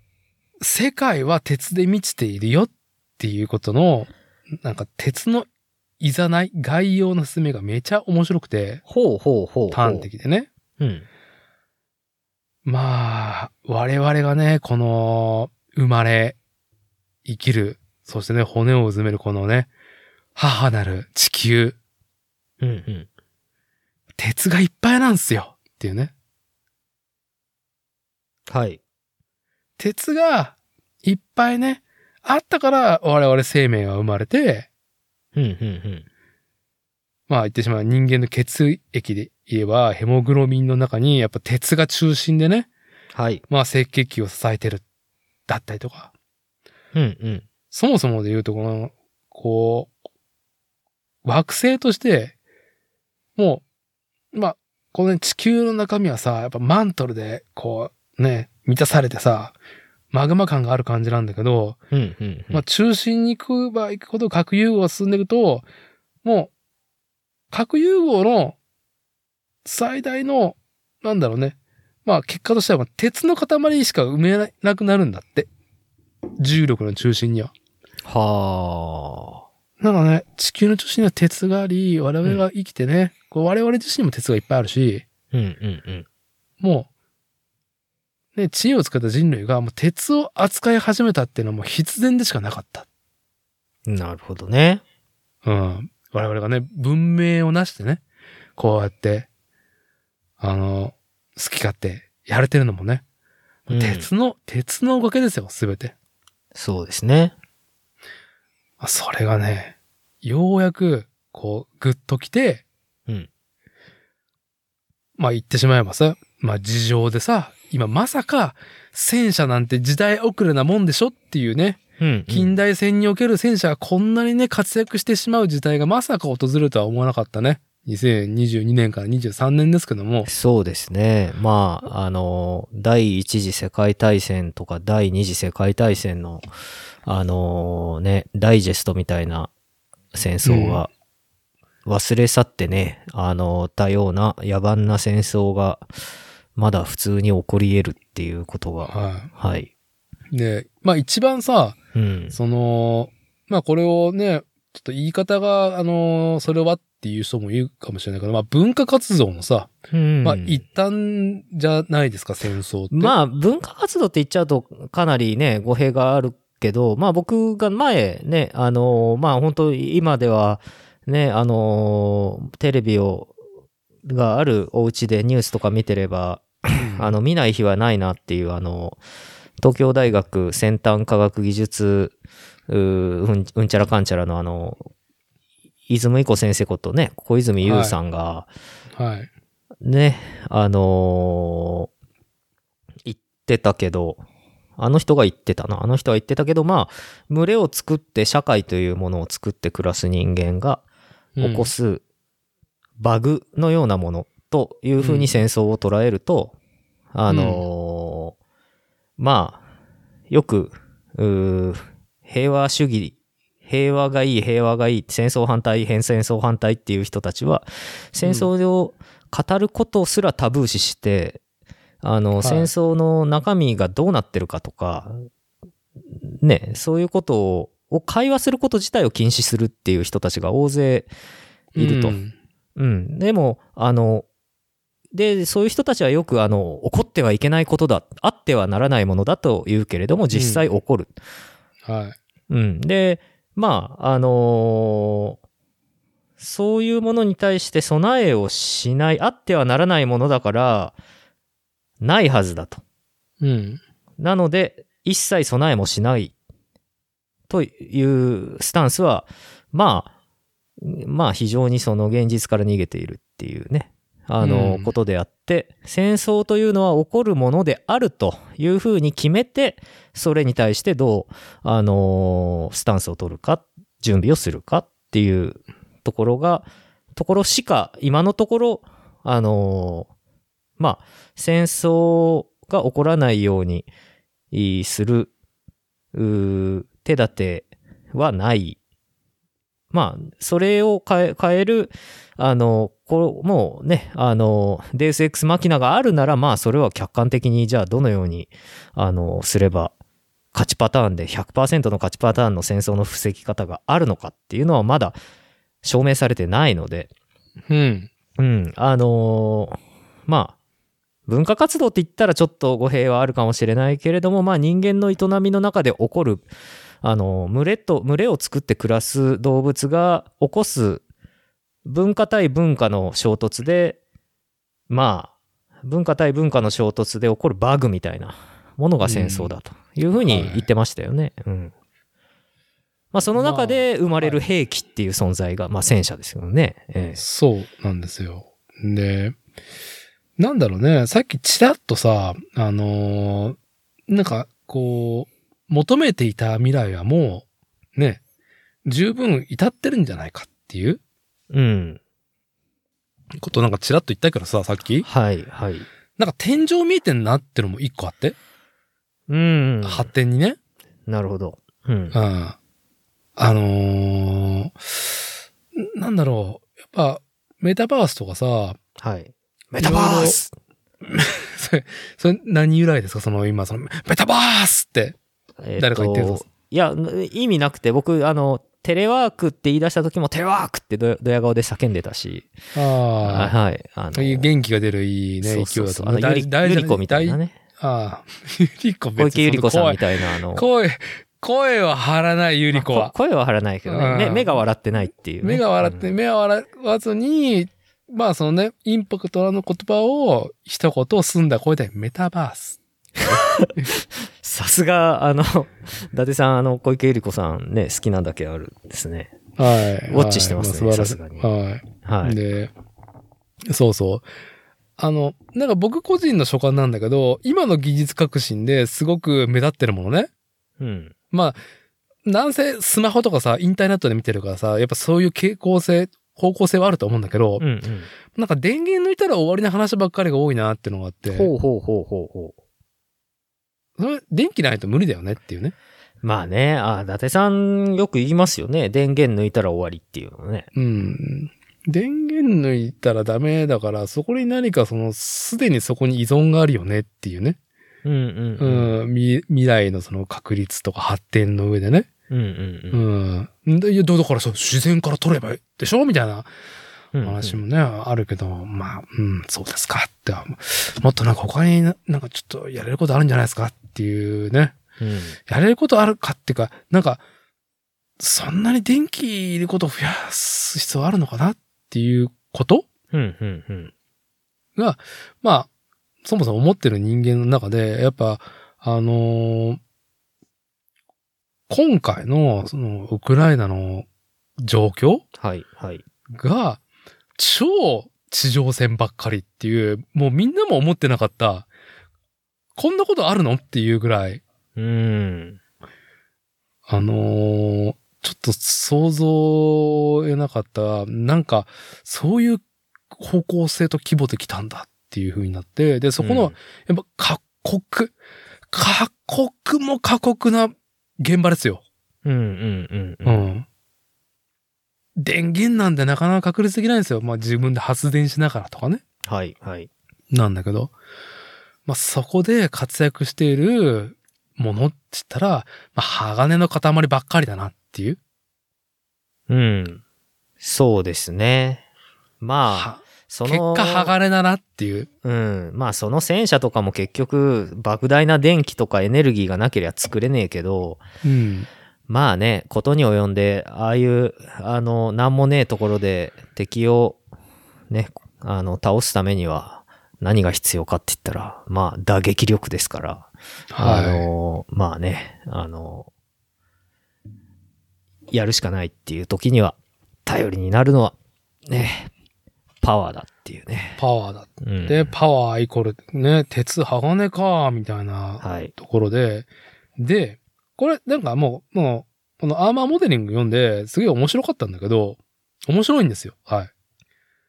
世界は鉄で満ちているよっていうことの、なんか鉄のいざない、概要の進めがめちゃ面白くて、ほうほうほうほう。端的でね。うん。まあ、我々がね、この、生まれ、生きる、そしてね、骨をうずめるこのね、母なる地球、うんうん。鉄がいっぱいなんすよっていうね。はい。鉄がいっぱいね、あったから我々生命が生まれて、うんうんうん。まあ言ってしまう人間の血液で言えば、ヘモグロミンの中にやっぱ鉄が中心でね、はい。まあ赤血球を支えてる、だったりとか。うんうん。そもそもで言うとこの、こう、惑星として、もう、まあ、この、ね、地球の中身はさ、やっぱマントルで、こう、ね、満たされてさ、マグマ感がある感じなんだけど、うんうんうん。まあ、中心に行くば行くほど核融合が進んでいくと、もう、核融合の最大の、なんだろうね。まあ、結果としては、まあ鉄の塊しか埋めなくなるんだって。重力の中心には。はなんかね、地球の中心には鉄があり、我々が生きてね、こう我々自身にも鉄がいっぱいあるし、あ。うんうんうん。もう、ね、知恵を使った人類がもう鉄を扱い始めたっていうのはもう必然でしかなかった。なるほどね。うん。我々がね、文明をなしてね、こうやって、あの、好き勝手やれてるのもね、うん鉄の、鉄のおかげですよ、すべて。そうですね。まあそれがね、ようやく、こう、ぐっときて、うん。まあ言ってしまえばさ、まあ事情でさ、今まさか戦車なんて時代遅れなもんでしょっていうね、うん、うん。近代戦における戦車がこんなにね、活躍してしまう時代がまさか訪れるとは思わなかったね。2022年から23年ですけども。そうですね。まあ、あの、第一次世界大戦とか第二次世界大戦の、あのね、ダイジェストみたいな戦争は忘れ去ってね、あの、多様な野蛮な戦争がまだ普通に起こり得るっていうことが、ははい。い。で、まあ一番さ、うん。その、まあこれをね、ちょっと言い方が、あの、それはっていう人もいるかもしれないけど、まあ文化活動のさ、うんまあ一旦じゃないですか、戦争って。まあ、文化活動って言っちゃうとかなりね、語弊があるけど、まあ僕が前ね、あのーまあ本当今ではね、あのーテレビを、があるお家でニュースとか見てれば、あの、見ない日はないなっていう、あの、東京大学先端科学技術、うーうんうんちゃらかんちゃらのあの、泉井子先生ことね、小泉優さんが、はい。ね、あのー言ってたけど、あの人が言ってたな。あの人は言ってたけど、まあ、群れを作って社会というものを作って暮らす人間が起こすバグのようなものというふうに戦争を捉えると、あのーまあ、よく、うー平和主義、平和がいい、平和がいい、戦争反対、変戦争反対っていう人たちは、戦争を語ることすらタブー視して、あの、い戦争の中身がどうなってるかとか、ね、そういうことを、を会話すること自体を禁止するっていう人たちが大勢うんいると。うんうん。でも、あの、で、そういう人たちはよく、あの、怒ってはいけないことだ、あってはならないものだと言うけれども、実際起こる。はい。うん。で、まあ、あのーそういうものに対して備えをしない、あってはならないものだから、ないはずだと。うん。なので、一切備えもしないというスタンスは、まあ、まあ非常にその現実から逃げているっていうね、あの、うんことであって、戦争というのは起こるものであるというふうに決めて、それに対してどう、あのースタンスを取るか、準備をするかっていうところが、ところしか、今のところ、あのーまあ、戦争が起こらないようにいいするうー手立てはない。まあ、それを変え変える、あの、こうもうね、あの、デウス X マキナがあるなら、まあ、それは客観的に、じゃあ、どのように、あの、すれば、勝ちパターンで、100%の勝ちパターンの戦争の防ぎ方があるのかっていうのは、まだ証明されてないので、うん。うん、あのーまあ、文化活動って言ったらちょっと語弊はあるかもしれないけれども、まあ人間の営みの中で起こる、あのー群れと、群れを作って暮らす動物が起こす文化対文化の衝突で、まあ、文化対文化の衝突で起こるバグみたいなものが戦争だというふうに言ってましたよね。うん。まあその中で生まれる兵器っていう存在が、まあ戦車ですよね。ええそうなんですよ。で、なんだろうね、さっきちらっとさ、あのーなんか、こう、求めていた未来はもう、ね、十分至ってるんじゃないかっていううん。ことなんかちらっと言ったけどさ、さっき。はいはい。なんか天井見えてんなってのも一個あって、うん。発展にね。なるほど。うんう。ん。あのーなんだろう、やっぱ、メタバースとかさ、はい。メメタタババースースそれ、それ何由来ですかその今、その、メタバースって。誰か言ってるぞいや、意味なくて、僕、あの、テレワークって言い出した時も、テレワークってどドヤ顔で叫んでたし、ああはい。ああ。いう元気が出るいいね、勢いそうそうそうだと思う。あのゆり大ゆ事り子みたいな。ね。大ああ。 ゆりこ小池ゆり子さんみたたいな、あの、声、声は張らないゆり子こは。声は張らないけどうねん目。目が笑ってないっていうね。目が笑って、うん目は笑わずに、まあそのね、インパクトの言葉を一言済んだ声でメタバース。さすが、あの、 伊達さん、あの、小池百合子さんね、好きなだけあるんですね。はい。ウォッチしてますねはいあさす素晴がらしにい。はい。はい。で、そうそう。あの、なんか僕個人の所感なんだけど、今の技術革新ですごく目立ってるものね。うん。まあ、なんせスマホとかさ、インターネットで見てるからさ、やっぱそういう傾向性、方向性はあると思うんだけど、うんうん。なんか電源抜いたら終わりな話ばっかりが多いなってのがあって、ほうほうほうほうほう。それ電気ないと無理だよねっていうね。まあね、あ伊達さんよく言いますよね。電源抜いたら終わりっていうのね。うん。電源抜いたらダメだから、そこに何かその、すでにそこに依存があるよねっていうね。うんうんううん。ん、み未来のその確率とか発展の上でね。うんううんん。でいやだだからそう、自然から取ればいいでしょみたいなうん。話もね、あるけど、まあ、うん、そうですかって。もっとなんか他にななんかちょっとやれることあるんじゃないですかっていうね。うん。やれることあるかっていうか、なんか、そんなに電気いることを増やす必要あるのかなっていうことうんうんうん。まあ、そもそも思ってる人間の中で、やっぱ、あのー今回の、その、ウクライナの状況はいはい。が、超地上戦ばっかりっていう、もうみんなも思ってなかった、こんなことあるのっていうぐらい、うん。あのーちょっと想像得なかった、なんか、そういう方向性と規模できたんだっていう風になって、で、そこの、やっぱ過酷、過酷も過酷な現場ですよ。うん、うんうんうんううん。ん。電源なんてなかなか確率できないんですよ。まあ自分で発電しながらとかね。はいはい。なんだけど。まあそこで活躍しているものって言ったら、まあ鋼の塊ばっかりだなっていう。うん。そうですね。まあ、はそ結の、果、鋼だなっていう。うん。まあその戦車とかも結局、莫大な電気とかエネルギーがなければ作れねえけど、うん。まあね、ことに及んで、ああいう、あの、なんもねえところで敵を、ね、あの、倒すためには、何が必要かって言ったら、まあ、打撃力ですから、あはの、まあね、あの、やるしかないっていう時には、頼りになるのは、ね、パワーだっていうい。ね。パワーだ。うん、で、パワーイコール、ね、鉄、鋼か、みたいなはい。ところで、で、これ、なんかもう、もう、このアーマーモデリング読んで、すげえ面白かったんだけど、面白いんですよ。はい。